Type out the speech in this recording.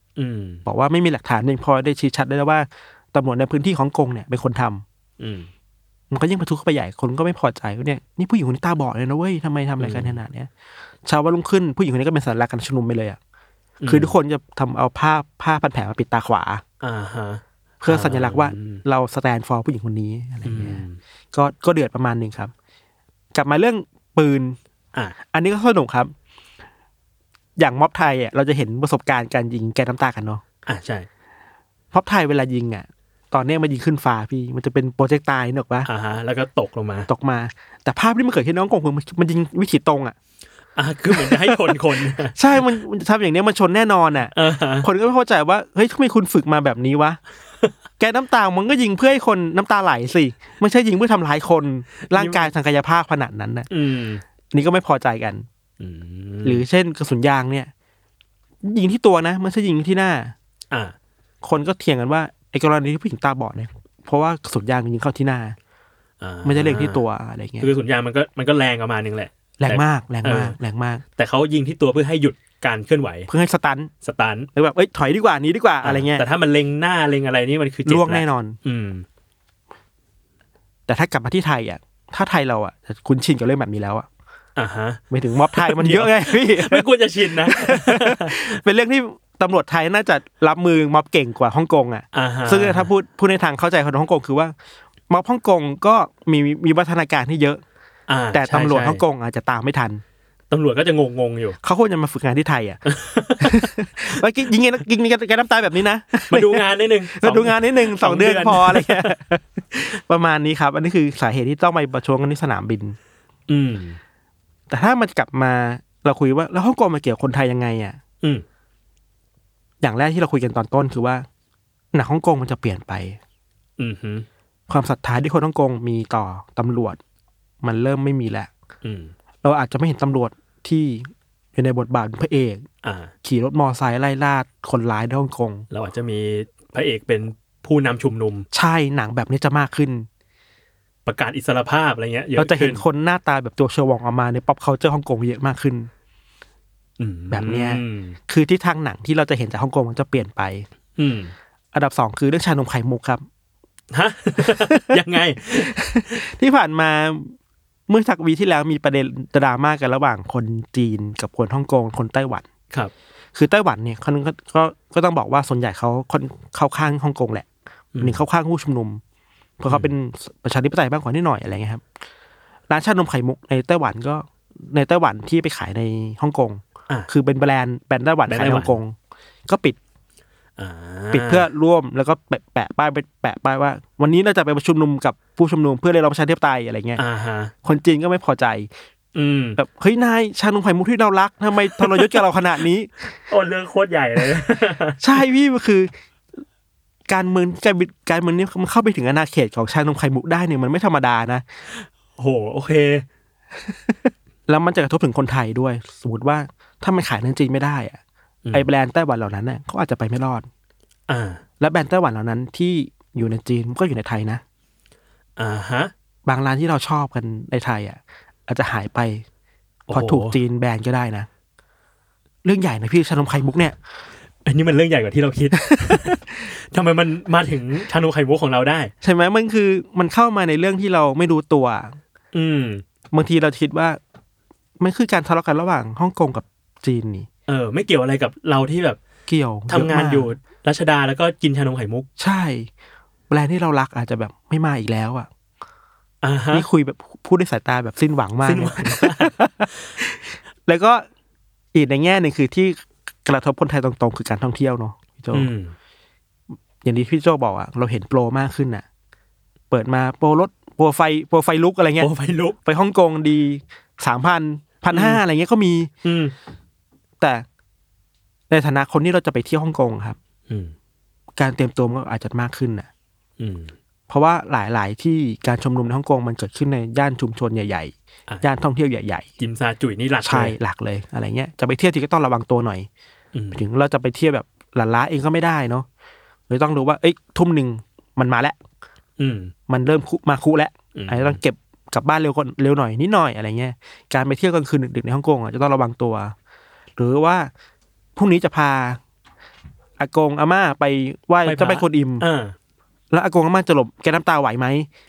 อืม บอกว่าไม่มีหลักฐานเพียงพอได้ชี้ชัดได้แล้วว่าตำรวจในพื้นที่ของกงเนี่ยเป็นคนทำ อืม มันก็ยิ่งประทุเข้าไปใหญ่คนก็ไม่พอใจว่าเนี่ยนี่ผู้หญิงคนนี้ตาบอดเลยนะเว้ยทำไมทำอะไรกันขนาดเนี้ยเชาววันรุ่งขึ้นผู้หญิงคนนี้ก็เป็นสัญลักษณ์การชุมนุมไปเลยอ่ะ คือทุกคนจะทำเอาผ้าผ้าพันแผลมาปิดตาขวา อ่าฮะ เพื่อสัญลักษณ์ว่า อืม เราสแตนฟอร์ผู้หญิงคนนี้อะไร อื เงี้ย ม ก็ก็เดือดประมาณหนึ่งครับ กลับมาเรื่องปืน อ่ะ อันนี้ก็สนุกครับ อย่างม็อบไทยอ่ะเราจะเห็นประสบการณ์การยิงแก๊สน้ำตากันเนาะ อ่ะใช่ ม็อบไทยเวลายิงอ่ะ ตอนเนี้ยมันยิงขึ้นฟ้าพี่มันจะเป็นโปรเจกต์ตายนึกออกปะ อ่าฮะแล้วก็ตกลงมา ตกมา แต่ภาพที่มันเกิดขึ้นน้องกงคือมันมันยิงวิถีตรงอ่ะ อ่ะคือเหมือนจะให้ชนคน ใช่ มันมันทำอย่างเนี้ยมันชนแน่นอนอ่ะ อ่าฮะ คนก็ไม่เข้าใจว่า เฮ้ยทำไมคุณฝึกมาแบบนี้วะ แกน้ำตา มันก็ยิงเพื่อให้คนน้ำตาไหลสิ ไม่ใช่ยิงเพื่อทำร้ายคน ร่างกายทางกายภาพขนาดนั้นนะ อืม นี่ก็ไม่พอใจกัน อืม หรือเช่นกระสุนยางเนี่ย ยิงที่ตัวนะ ไม่ใช่ยิงที่หน้า อ่ะ คนก็เถียงกันว่าไอ้กรณีที่ผู้หญิงตาบอดเนี่ย เพราะว่ากระสุนยางมันยิงเข้าที่หน้า อ่า ไม่ใช่เล็งที่ตัวอะไรเงี้ย คือกระสุนยางมันก็มันก็แรงประมาณนึงแหละ แรงมาก แรงมาก แรงมาก แต่เขายิงที่ตัวเพื่อให้หยุดการเคลื่อนไหว เพื่อให้สตัน สตัน หรือแบบ เอ้ย ถอยดีกว่าหนี้ดีกว่า อะไรเงี้ย แต่ถ้ามันเล็งหน้าเล็งอะไรนี่มันคือเจ็บ ล่วงแน่นอน อืม แต่ถ้ากลับมาที่ไทยอ่ะ ถ้าไทยเราอ่ะจะคุ้นชินกับเรื่องแบบนี้แล้วอ่ะ อ่าฮะ ไม่ถึงม็อบไทยมันเย อะไงพี่ ไม่ควรจะชินนะ เป็นเรื่องที่ตำรวจไทยน่าจะรับมือม็อบเก่งกว่าฮ่องกงอ่ะ อ่าฮะ ซึ่งถ้าพูดพูดในทางเข้าใจของฮ่องกงคือว่าม็อบฮ่องกงก็มีมีวัฒนาการที่เยอะ อ่า แต่ตำรวจ ใช่ ฮ่องกงอาจจะตามไม่ทัน ตำรวจก็จะงงงๆอยู่ เขาควรจะมาฝึกงานที่ไท ยอ่ะ ว่ายิงไงนะยิงนี่แกน้ำตายแบบนี้นะ มาดูงานนิดนึง มาดูงานนิดหนึ่งสองเดือน สองเดือน พออะไรเงี้ย ประมาณนี้ครับ อันนี้คือสาเหตุที่ต้องไปประท้วงกันที่สนามบิน อืม แต่ถ้ามันกลับมาเราคุยว่าแล้วฮ่องกงมาเกี่ยวคนไทยยังไงอ่ะ อืม อย่างแรกที่เราคุยกันตอนต้นคือว่า หนังฮ่องกงมันจะเปลี่ยนไป อืมฮึ ความศรัทธาที่คนฮ่องกงมีต่อตำรวจ มันเริ่มไม่มีแล้ว อืม เราอาจจะไม่เห็นตำรวจที่อยู่ในบทบาทเป็นพระเอก อ่า ขี่รถมอไซค์ไล่ล่าคนร้ายในฮ่องกง เราอาจจะมีพระเอกเป็นผู้นำชุมนุม ใช่หนังแบบนี้จะมากขึ้น ประกาศอิสรภาพอะไรเงี้ยยอ เราจะเห็น ขึ้ คนหน้าตาแบบตัวเชอวองออกมาในป๊อปเคาเจอร์ฮ่องกงเยอะมากขึ้น อืม แบบเนี้ย อืม คือที่ทางหนังที่เราจะเห็นจากฮ่องกงมันจะเปลี่ยนไป อืม อันดับสองคือเรื่องชานมไข่มุกครับ ฮะ ยังไง ที่ผ่านมาเมื่อสักวีที่แล้วมีประเด็นดราม่ากันระหว่างคนจีนกับคนฮ่องกงคนไต้หวัน ครับ คือไต้หวันเนี่ยเขาก็ก็ก็ต้องบอกว่าส่วนใหญ่เขาคนเข้าข้างฮ่องกงแหละ อืม หนึ่งเข้าข้างผู้ชุมนุม เพราะเขาเป็นประชาธิปไตยบ้างกว่านิดหน่อยอะไรเงี้ยครับร้านชานมไข่มุกในไต้หวันก็ในไต้หวันที่ไปขายในฮ่องกง อ่ะ คือเป็นแบรนด์แบรนด์ไต้หวัน แบรนด์ ขายใน ไต้หฮ่วันองกงก็ปิด อ่า ปิดเพื่อร่วมแล้วก็แปะแปะป้ายแปะป้ายว่า วันนี้เราจะไปประชุมนุมกับผู้ชุมนุมเพื่อเรียกร้องประชาธิปไตยอะไรเงี้ย อ่าฮะ คนจีนก็ไม่พอใจ อืม แบบเฮ้ยนายชานมไข่มุกที่เรารักทำไมทรยศกับเราขนาดนี้ โอ้เรื่องโคตรใหญ่เลย ใช่พี่มันคือ การเมืองการบิการเมืองเนี่ยมันเข้าไปถึงอาณาเขตของชานมไข่มุกได้เนี่ยมันไม่ธรรมดานะ โห โอเค แล้วมันจะกระทบถึงคนไทยด้วย สมมติว่าถ้ามันขายในจีนไม่ได้อะ อืม ไอแบรนด์ไต้หวันเหล่านั้นเน่ะเขาอาจจะไปไม่รอด อ่า และแบรนด์ไต้หวันเหล่านั้นที่อยู่ในจีนก็อยู่ในไทยนะ อ่าฮะ บางร้านที่เราชอบกันในไทยอ่ะ อาจจะหายไป โอ้โห เพอถูกจีนแบนก็ได้นะ เรื่องใหญ่นะพี่ชานมไข่มุกเนี่ย อันนี้มันเรื่องใหญ่กว่าที่เราคิด ทำไมมันมาถึงชาโนมไข่มุกของเราได้ ใช่ไหมมันคือมันเข้ามาในเรื่องที่เราไม่รู้ตัว อืม บางทีเราคิดว่า มันคือการทะเลาะกันระหว่างฮ่องกงกับจีนนี่ เออ ไม่เกี่ยวอะไรกับเราที่แบบ เกี่ยว ทำงาน เะมก อยู่รัชดาแล้วก็กินชานมไข่มุก ใช่แบรนด์ที่เรารักอาจจะแบบไม่มาอีกแล้วอ่ะ อ่าฮะ นี่คุยแบบพูดด้วยสายตาแบบสิ้นหวังมาก สิ้นหวัง เลย แล้วก็อีกในแง่หนึ่งคือที่กระทบคนไทยตรงๆ คือการท่องเที่ยวเนาะพี่โจ อืม อย่างที่พี่โจบอกอ่ะเราเห็นโปรมากขึ้นอ่ะ เปิดมาโปรลดโปรไฟโปรไฟลุกอะไรเงี้ย โอ้ไฟลุก ไปฮ่องกงดีสามพันพันห้าอะไรเงี้ยก็มี อืม แต่ในฐานะคนที่เราจะไปเที่ยวฮ่องกงครับ อืม การเตรียมตัวมันก็อาจจะมากขึ้นนะ อืม เพราะว่าหลาย ๆ ที่การชุมนุมในฮ่องกงมันเกิดขึ้นในย่านชุมชนใหญ่ อ่ะ ๆย่านท่องเที่ยวใหญ่ กิมซาจุยนี่หลัก ๆใช่ เลย หลักเลยอะไรเงี้ยจะไปเที่ยวที่ก็ต้องระวังตัวหน่อย อืม ถึงเราจะไปเที่ยวแบบหลานล้าเองก็ไม่ได้เนาะเลยต้องรู้ว่าเอ้ยทุ่มหนึ่งมันมาแล้ว อืม มันเริ่มคุมาคุแล้ว อืม อาจจะต้องเก็บกลับบ้านเร็วก่อนเร็วหน่อยนิดหน่อยอะไรเงี้ยการไปเที่ยวกลางคืนดึกๆในฮ่องกงอ่ะจะต้องระวังตัว หรือว่าพรุ่งนี้จะพาอากงอาม่าไปไหว้เจ้าแม่กวนอิม อ่า แล้วอากงอาม่าจะหลบแกน้ำตาไหวไหม